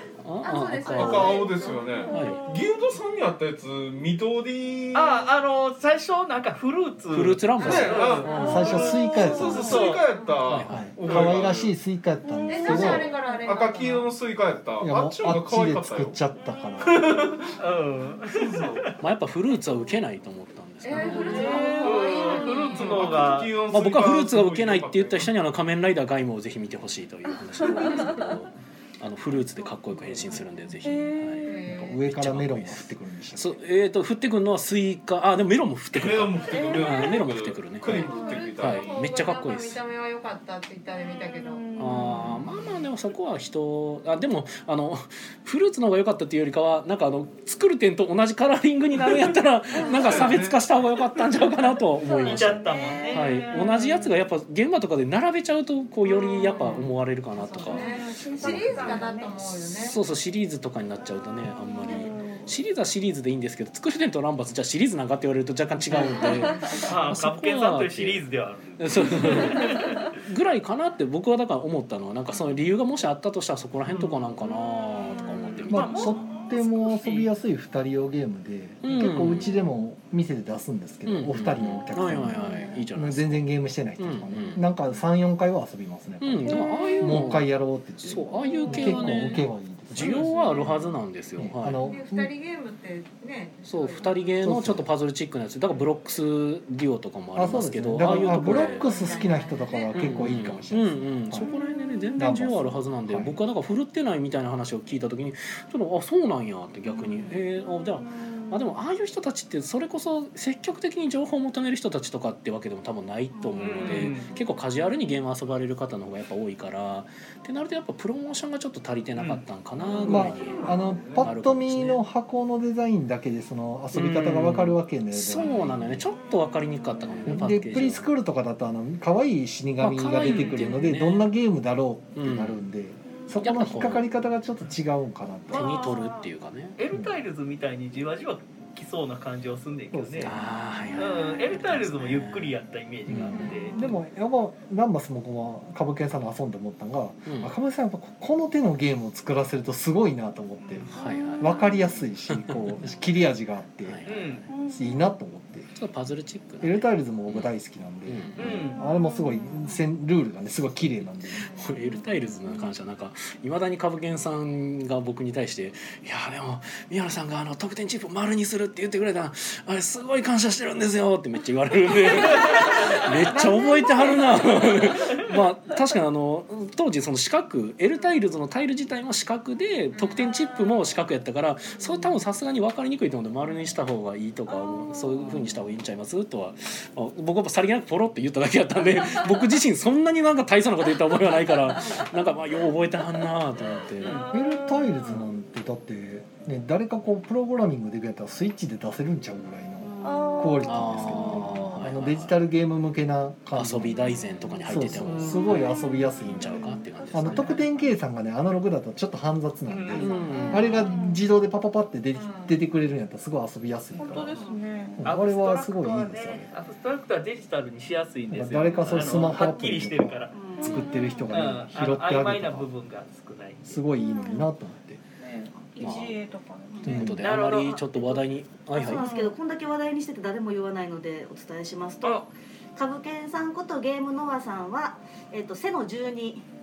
あそうですあそう赤青ですよねはギルドさんにあったやつ緑ああの最初なんかフルーツフルーツランねバス、あ最初スイカやったそうそうスそうイカやった、はい、可愛らしいスイカやったんでえすけなどいぜあやれからあれになった赤黄色のスイカやったもうああっっちちの方が可で愛かった作っよちゃったからうんまあ、やっぱフルーツは受けないと思ったんですえけど、ーフルーツねの方がいいの赤黄色のスイフルーツの方がにカまあ、僕はフルーツが受けないって言った人にあの仮面ライダーガイモをぜひ見てほしいという話をしたんですけどあのフルーツでかっこよく変身するんでぜひ、はい、え上からメロンが降ってくるんでしたそっうえー、と降ってくるのはスイカあでもメロンも降ってくメるロンも降ってくるあメロンも降ってくるねクリーム降ってくるはいめっちゃかっこいいですなん見た目は良かったって言ったで見たけどあーまあまあでもそこは人あでもあのフルーツの方が良かったっていうよりかはなんかあの作る点と同じカラーリングになるんやったらなんか差別化した方が良かったんちゃうかなと思いま見しちたゃ。ったもんねはい、同じやつがやっぱ現場とかで並べちゃうとこうよりやっぱ思われるかなとかそうねシリーズかなと思うよねそうそうシリーズとかになっちゃうとねあんまりシリーズはシリーズでいいんですけど「つくし伝とランバス」じゃあシリーズなんかって言われると若干違うんああカブケンさんというシリーズではあるで そうぐらいかなって僕はだから思ったのはなんかその理由がもしあったとしたらそこら辺とかなんかなとか思ってけみまたあとっても遊びやすい2人用ゲームで、うん結構うちでも店で出すんですけど、うんお二人のお客さはいんはいに、はいいいじゃないですか全然ゲームしてない人とかね、うんうんなんか34回は遊びますね、うんだからああいうのもう一回やろうって言ってそうああいう系結は構受ねけはいいです需要はあるはずなんですよ、ねはい、あので二人ゲームってねそう二人芸のちょっとパズルチックなやつだからブロックスデュオとかもありますけどああそうあでいすねうだかとらこブろロでックス好きな人とかは結構いいかもしれないですうんうんうんはいそこら辺でね全然需要あるはずなんではい僕はだから振るってないみたいな話を聞いた時にちょっとあそうなんやって逆にえー、あじゃああでもああいう人たちってそれこそ積極的に情報を求める人たちとかってわけでも多分ないと思うので、うん結構カジュアルにゲーム遊ばれる方の方がやっぱ多いからってなるとやっぱプロモーションがちょっと足りてなかったんかなぐらいに、あのパッと見の箱のデザインだけでその遊び方がわかるわけね、そうなのよねちょっと分かりにくかったかもねパッケでージはプリスクールとかだとあの可愛い死神が出てくるので、まあ可愛いっていうねどんなゲームだろうってなるんで、そこの引っかかり方がちょっと違うんかな手とに取るっていうかねエルタイルズみたいにじわじわ来そうな感じはすんねんけどねああはいはいはい、うん、エルタイルズもゆっくりやったイメージがあって、でもやっぱランバスもこう株券さんの遊んで思ったのが、うん、あは株券さんやっぱここの手のゲームを作らせるとすごいなと思っていはい分かりやすいしこ う切り味があってはいうんいいなと思ってちょっとパズルチックなエルタイルズも僕大好きなんで、うんうんあれもすごいせんルールがねすごい綺麗なんでこれエルタイルズに関してはなんかいまだに株券さんが僕に対して「いやでも宮野さんがあの得点チップを丸にするって言ってくれたあれすごい感謝してるんですよ」ってめっちゃ言われるんでめっちゃ覚えてはるな まあ確かにあの当時その四角エルタイルズのタイル自体も四角で得点チップも四角やったからそれ多分さすがに分かりにくいと思うんで丸にした方がいいとかそういうふうにした方がいいいいんちゃいますとはあ僕はさりげなくポロって言っただけやった んで僕自身そんなになんか大層なこと言った覚えはないからなんかまあよう覚えてはんなと思って。フェルタイルズなんてだって、ね、誰かこうプログラミングできるやったらスイッチで出せるんちゃうぐらいのクオリティですけどあーねあのデジタルゲーム向けな感じ遊び大全とかに入っててもそうそうすごい遊びやすいいいんちゃうかっていう感じであすのね。得点計算がねアナログだとちょっと煩雑なんで、うんあれが自動でパパパって出て出てくれるんやったらすごい遊びやすいから本当ですね。うんあれはすごいいいですよねアブストラクトはデジタルにしやすいんですよ誰かそうスマホあのアはっプきりリとしてかるから、作ってる人うん、があね拾のってあ曖げ昧たなら部分が少ないんですごいいいのになと思って。まあ EGA とかねということでなあるまほどりちょっと話題にはいそうなはんですけどこんだけ話題にしてて誰も言わないのでお伝えしますとあ株券さんことゲームノアさんは、えっと背の12い